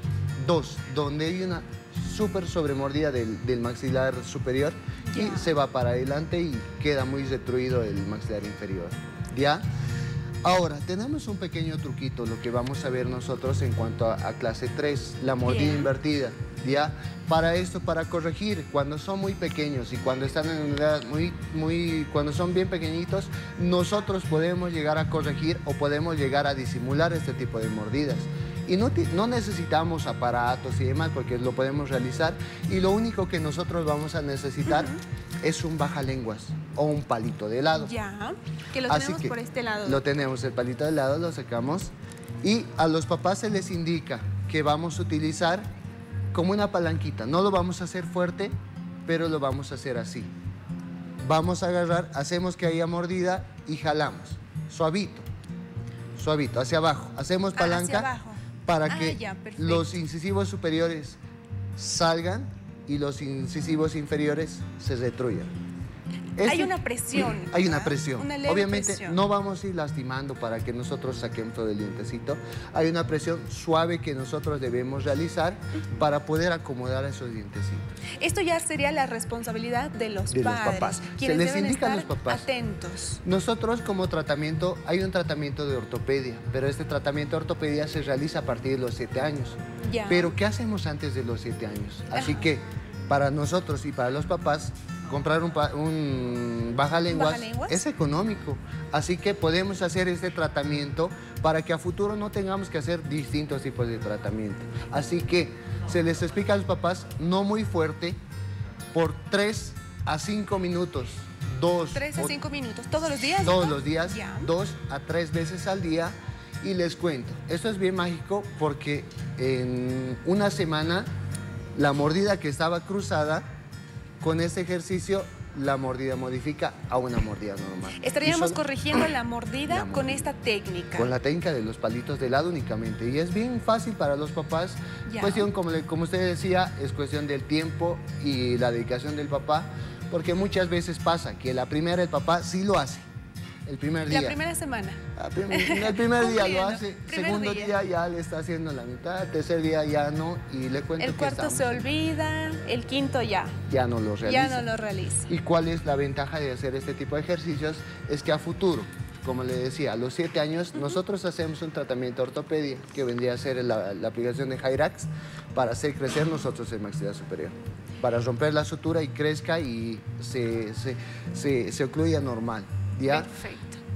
2, donde hay una súper sobremordida del, del maxilar superior y se va para adelante y queda muy destruido el maxilar inferior. ¿Ya? Ahora, tenemos un pequeño truquito, lo que vamos a ver nosotros en cuanto a, a clase 3, la mordida Bien. invertida. ¿Ya? Para esto, para corregir, cuando son muy pequeños y cuando están en edad muy, muy, cuando son bien pequeñitos, nosotros podemos llegar a corregir o podemos llegar a disimular este tipo de mordidas. Y no, no necesitamos aparatos y demás porque lo podemos realizar y lo único que nosotros vamos a necesitar es un bajalenguas o un palito de helado. Ya, que lo Así tenemos que por este lado. Lo tenemos, el palito de helado lo sacamos y a los papás se les indica que vamos a utilizar como una palanquita. No lo vamos a hacer fuerte, pero lo vamos a hacer así. Vamos a agarrar, hacemos que haya mordida y jalamos. Suavito, suavito, hacia abajo. Hacemos Ah, palanca abajo. para Ah, que ya, los incisivos superiores salgan y los incisivos inferiores se Hay una presión. hay una presión. Una Obviamente presión. no vamos a ir lastimando para que nosotros saquemos todo el dientecito. Hay una presión suave que nosotros debemos realizar para poder acomodar esos dientecitos. Esto ya sería la responsabilidad de los De los padres, papás. Se les deben indica a los papás. atentos. Nosotros como tratamiento, hay un tratamiento de ortopedia, pero este tratamiento de ortopedia se realiza a partir de los 7 años. Ya. Pero ¿qué hacemos antes de los 7 años? Así Ajá. que para nosotros y para los papás, comprar un, un bajalenguas ¿Bajalenguas? es económico. Así que podemos hacer este tratamiento para que a futuro no tengamos que hacer distintos tipos de tratamiento. Así que se les explica a los papás, no muy fuerte, por 3 a 5 minutos. Dos Tres a o cinco minutos. ¿Todos los días? todos los días, dos a tres veces al día. Y les cuento, esto es bien mágico porque en una semana la mordida que estaba cruzada, con este ejercicio la mordida modifica a una mordida normal. Estaríamos son- corrigiendo la mordida, La con esta técnica. con la técnica de los palitos de helado únicamente. Y es bien fácil para los papás. Ya. Cuestión, como, le- como usted decía, es cuestión del tiempo y la dedicación del papá. Porque muchas veces pasa que la primera el papá sí lo hace. El primer día. La primera semana. El primer día lo hace, segundo día. ya le está haciendo la mitad, tercer día ya no y le cuento El cuarto se olvida, el quinto ya. Ya no lo realiza. Ya no lo realiza. ¿Y cuál es la ventaja de hacer este tipo de ejercicios? Es que a futuro, como le decía, a los siete años nosotros hacemos un tratamiento de ortopedia que vendría a ser la, aplicación de Hyrax para hacer crecer nosotros el maxilar superior, para romper la sutura y crezca y se, se, se, ocluya normal. ¿Ya? Perfecto.